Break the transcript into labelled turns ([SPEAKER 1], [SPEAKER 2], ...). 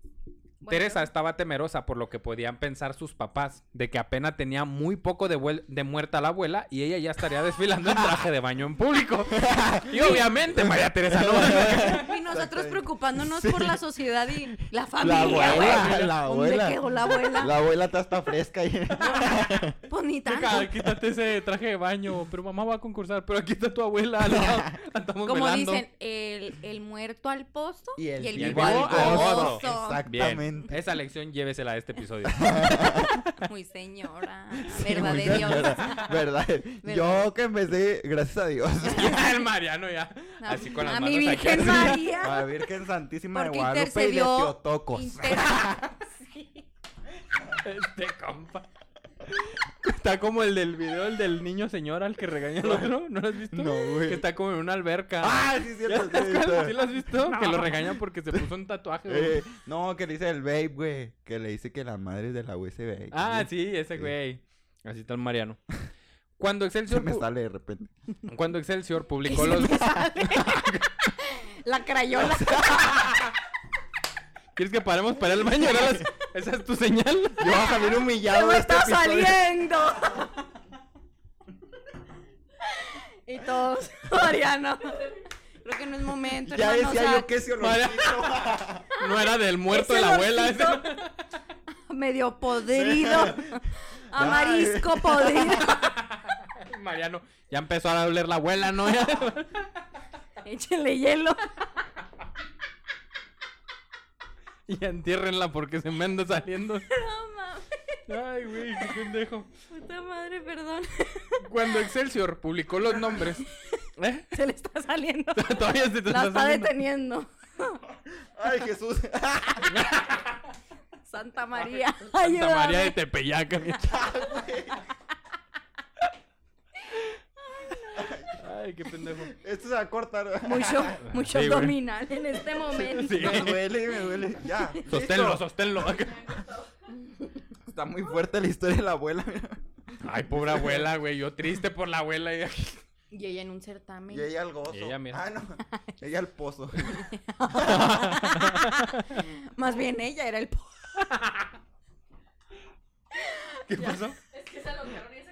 [SPEAKER 1] Bueno,
[SPEAKER 2] Teresa estaba temerosa por lo que podían pensar sus papás, de que apenas tenía muy poco de, vuel- de muerta la abuela y ella ya estaría desfilando en traje de baño en público. y obviamente María Teresa no.
[SPEAKER 1] Y no nosotros
[SPEAKER 3] Exactamente.
[SPEAKER 1] preocupándonos
[SPEAKER 3] Sí.
[SPEAKER 1] por la sociedad y la
[SPEAKER 3] La
[SPEAKER 1] familia.
[SPEAKER 3] abuela,
[SPEAKER 1] güey.
[SPEAKER 3] la
[SPEAKER 1] ¿Dónde
[SPEAKER 3] abuela.
[SPEAKER 1] quedó la abuela?
[SPEAKER 3] La abuela está hasta fresca. Y...
[SPEAKER 1] Pues ni tanto.
[SPEAKER 2] Chica, quítate ese traje de baño, pero mamá va a concursar, pero aquí está tu abuela. la- la estamos
[SPEAKER 1] Como
[SPEAKER 2] velando.
[SPEAKER 1] dicen, el, el muerto al posto
[SPEAKER 3] Y el
[SPEAKER 2] vivo
[SPEAKER 1] vivo
[SPEAKER 2] al
[SPEAKER 1] al
[SPEAKER 2] pozo.
[SPEAKER 1] pozo.
[SPEAKER 2] Bien.
[SPEAKER 3] Exactamente.
[SPEAKER 2] Esa lección llévesela a este episodio.
[SPEAKER 1] Muy señora,
[SPEAKER 3] Sí,
[SPEAKER 1] verdad
[SPEAKER 3] muy
[SPEAKER 1] de Dios.
[SPEAKER 3] señora, Verdad. Yo que empecé, gracias a Dios.
[SPEAKER 2] Ya, el Mariano ya.
[SPEAKER 1] No,
[SPEAKER 2] Así con las
[SPEAKER 1] a
[SPEAKER 2] manos
[SPEAKER 1] mi
[SPEAKER 2] aquí
[SPEAKER 1] Virgen
[SPEAKER 2] así.
[SPEAKER 1] María.
[SPEAKER 3] A la Virgen Santísima
[SPEAKER 1] Porque
[SPEAKER 3] de Guadalupe y de
[SPEAKER 1] intercedió-
[SPEAKER 3] Teotocos.
[SPEAKER 1] Inter-
[SPEAKER 2] Este compa. Está como el del video, el del niño señor al que regaña al otro. ¿No lo has visto?
[SPEAKER 3] No, güey.
[SPEAKER 2] Que está como en una alberca.
[SPEAKER 3] Ah, sí, es cierto. sí,
[SPEAKER 2] ¿Sí
[SPEAKER 3] está.
[SPEAKER 2] lo has visto? Que lo regaña porque se puso un tatuaje. güey.
[SPEAKER 3] Eh, no, que le dice el babe, güey. Que le dice que la madre es de la USB.
[SPEAKER 2] ah, sí, ese
[SPEAKER 3] Sí.
[SPEAKER 2] güey. Así está el Mariano. Cuando
[SPEAKER 3] Se
[SPEAKER 2] Excelsior,
[SPEAKER 3] me
[SPEAKER 2] pu-
[SPEAKER 3] sale de repente.
[SPEAKER 2] cuando Excelsior publicó los...
[SPEAKER 1] La crayola.
[SPEAKER 2] ¿Quieres que paremos para el baño? Ahora las- ¿Esa es tu señal?
[SPEAKER 3] Yo voy a salir humillado
[SPEAKER 1] ¡Me
[SPEAKER 3] de este
[SPEAKER 1] está
[SPEAKER 3] episodio.
[SPEAKER 1] saliendo! y todos, Mariano. Creo que no es momento.
[SPEAKER 3] Ya
[SPEAKER 1] hermano, o
[SPEAKER 3] decía
[SPEAKER 1] sea,
[SPEAKER 3] yo que se olorcito.
[SPEAKER 2] No era del muerto de
[SPEAKER 1] Ese
[SPEAKER 2] la abuela. ese-
[SPEAKER 1] olorcito Medio podrido. A marisco podrido.
[SPEAKER 2] Mariano, ya empezó a oler la abuela, ¿no? Ya-
[SPEAKER 1] Échenle hielo.
[SPEAKER 2] Y entiérrenla porque se me anda saliendo. Ay, güey, qué pendejo.
[SPEAKER 1] Puta madre, perdón.
[SPEAKER 2] Cuando Excelsior publicó los nombres. ¿Eh?
[SPEAKER 1] Se le está saliendo.
[SPEAKER 2] Todavía se te
[SPEAKER 1] La
[SPEAKER 2] está
[SPEAKER 1] está
[SPEAKER 2] saliendo.
[SPEAKER 1] deteniendo.
[SPEAKER 3] Ay, Jesús.
[SPEAKER 1] Santa María.
[SPEAKER 2] Santa María Ah, de
[SPEAKER 1] Ayúdame.
[SPEAKER 2] Tepeyac. Ay, qué pendejo.
[SPEAKER 3] Esto se va a cortar.
[SPEAKER 1] Mucho, mucho
[SPEAKER 2] Sí, güey.
[SPEAKER 1] abdominal en este momento.
[SPEAKER 2] Sí.
[SPEAKER 3] Me duele, me duele. Ya.
[SPEAKER 2] Sosténlo,
[SPEAKER 3] listo.
[SPEAKER 2] sosténlo.
[SPEAKER 3] Está muy fuerte la historia de la abuela. mira.
[SPEAKER 2] Ay, pobre abuela, güey. Yo triste por la abuela. y-
[SPEAKER 1] Y ella en un certamen.
[SPEAKER 3] Y ella al gozo.
[SPEAKER 2] Y ella, mira.
[SPEAKER 3] Ah, no. Ella al pozo.
[SPEAKER 1] Más bien ella era el po-
[SPEAKER 2] ¿Qué pasó?